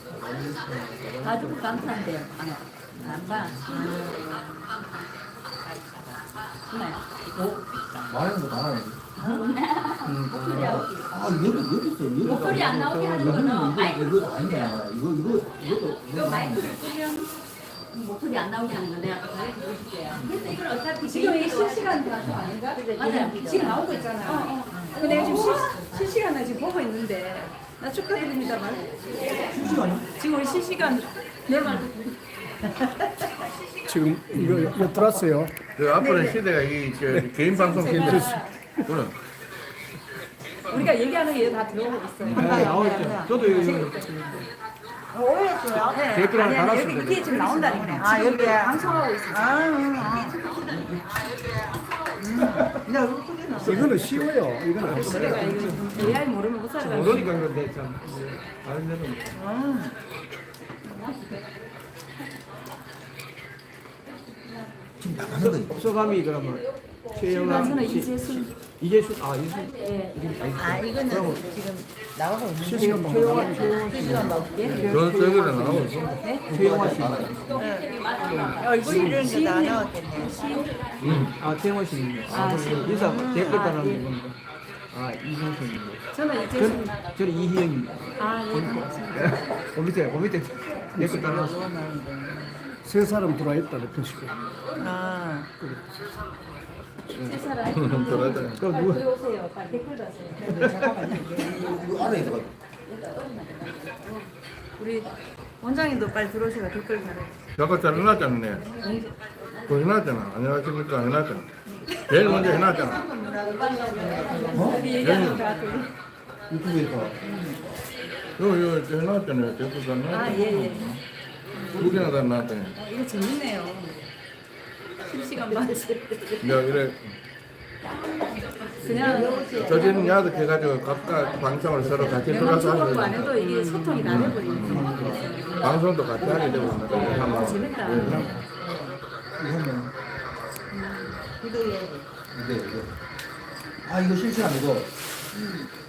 가족 감사한데 안, 안 봐. 네. 말하는 거 많아요 목소리하고 아 여기 여기 있어 여기 목소리 안 나오게 하는 거는 이거 이거 아니야 이거 이거 이것도 이거 마이크를 끄면 목소리 안 나오게 하는 거 내가 가르쳐 드릴게요. 그래서 이걸 어차피 지금 이 실시간 방송 아닌가? 맞아요. 지금 나오고 있잖아요. 근데 내가 지금 실, 실시간을 지금 보고 있는데 나 축하드립니다만. 지금 우리 실시간 내 말 지금 이거, 이거 들었어요. 그 앞으로 시대가 이 저, 개인 방송 시대. 그래. 우리가 얘기하는 게 다 들어오고 있어요. 네, 나오고 있죠. 저도 이거 오해했어요? 네. 댓글 하나 아니, 아니, 달았습니다. 여기 이게 지금 나온다니까. 아, 여기 방송하고 있어요. 아, 응, 아. 음, 나 얼굴 크게 나와. 이거는 쉬워요. 이거는 안 쉬워요. 이거 AI 모르면 못 살아가지고. 모르니까 그런데 참 다른 데는 음. 지금 나가는 거 소감이 그러면 최영아 씨- 이재순. 이재순 아 이재순 예. 아, 이거는 지금 나오고 있는 실시간 방송. 실시간 먹게? 저는 저기로 나오고 있어. 최영아 씨. 얼굴 이런 게다 나왔겠네. 아 최영아 씨. 아 인사 댓글 달았는 겁니다. 아 이준선입니다. 저는 이재순. 전 저는 이희영입니다. 아, 예, 반갑습니다. 그 밑에 그 밑에 댓글 달았어. 세 사람 들어와 있다는 표시고. 아, 세 사람. 돌아다녀. 그 누구 들어오세요. 빨리 댓글 다세요. 이거 안에 있어 우리 원장님도 빨리 들어오세요. 댓글 달아요. 저거 잘 해놨잖아, 네. 그거 해놨잖아. 안녕하십니까 해놨잖아. 제일 먼저 해놨잖아. 여기 얘기하는 거다 들려. 유튜브에서 요, 요, 저 해놨잖아요. 댓글 아, 달나? 예, 예. 두 개나 다 나왔더니 어, 이거 재밌네요. 실시간 방송. 내가 이래 그냥 저지는 야득 해가지고 각각 방송을 서로 같이 내가 들어서 초밥도 안 하는 해도 이게 소통이 다 돼버리니까. 방송도 같이 하게 되고 그러니까 재밌다. 예. 이거는 이거 왜? 이게 이게. 아 이거 실시간이고.